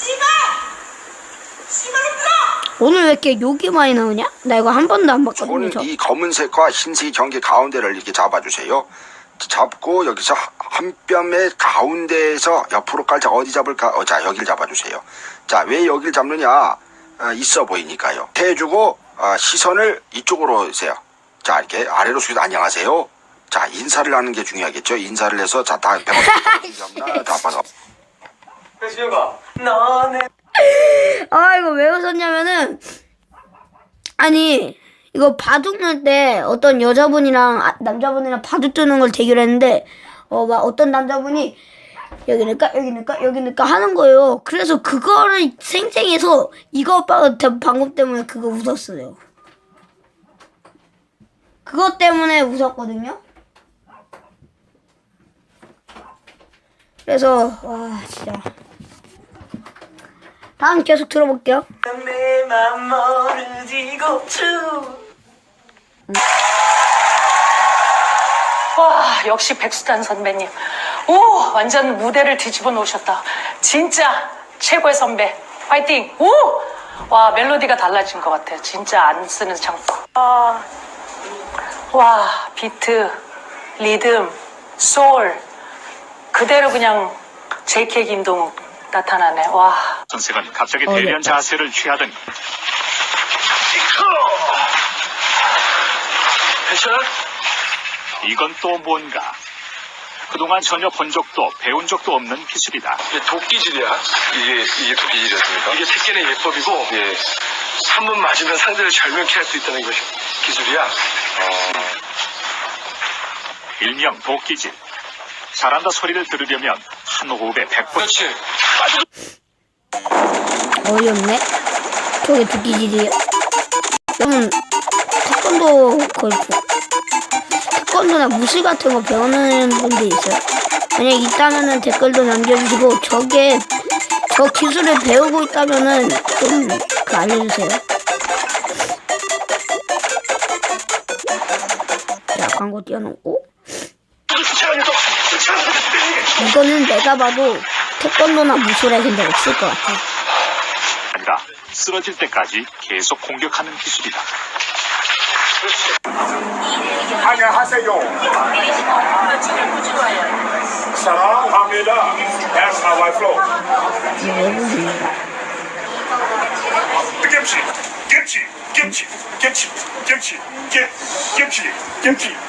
오늘 왜 이렇게 욕이 많이 나오냐? 나 이거 한 번도 안 봤거든요. 손 저. 이 검은색과 흰색의 경계 가운데를 이렇게 잡아주세요. 잡고 여기서 한 뼘의 가운데에서 옆으로 깔자 어디 잡을까? 어, 자 여길 잡아주세요. 자 왜 여길 잡느냐? 아, 있어 보이니까요. 대주고 아, 시선을 이쪽으로 하세요. 자 이렇게 아래로 숙여서 안녕하세요. 자 인사를 하는 게 중요하겠죠. 인사를 해서 자다 배가 잡나 다 봐서 아 이거 왜 웃었냐면은 아니 이거 바둑 넣을 때 어떤 여자분이랑 아, 남자분이랑 바둑 두는 걸 대결했는데 어 막 어떤 남자분이 여기 넣을까 여기 넣을까 여기 넣을까 하는 거예요. 그래서 그거를 생생해서 이거 오빠가 대- 방금 때문에 그거 웃었어요. 그것 때문에 웃었거든요. 그래서 와 진짜 다음 계속 들어볼게요. 추와 역시 백수단 선배님. 오 완전 무대를 뒤집어 놓으셨다. 진짜 최고의 선배. 파이팅. 오와 멜로디가 달라진 것 같아요. 진짜 안 쓰는 창법. 아, 와 비트 리듬 소울. 그대로 그냥 JK 김동욱 나타나네 와 선생은 갑자기 어, 대리한 네. 자세를 취하더니 패션 이건 또 뭔가 그동안 전혀 본 적도 배운 적도 없는 기술이다. 이게 도끼질이야 이게 이게 도끼질이었습니까? 이게 택견의 예법이고 예. 한 번 맞으면 상대를 절명케 할 수 있다는 것이 기술이야 일명 도끼질. 잘한다 소리를 들으려면 한 호흡에 100번 그렇지 어이없네. 저게 두기질이에요. 그러면 태권도 부- 태권도나 무술 같은 거 배우는 분들 있어요. 만약 있다면은 댓글도 남겨주시고 저게 저 기술을 배우고 있다면은 좀 그 알려주세요. 자 광고 띄워놓고 이거는 내가 봐도 태권도나 무술에 근데 없을 것 같아. 아니라 쓰러질 때까지 계속 공격하는 기술이다. 안녕하세요. 사랑합니다. That's how I flow. 김치, 김치, 김치, 김치, 김치, 김, 김치, 김치. 김치.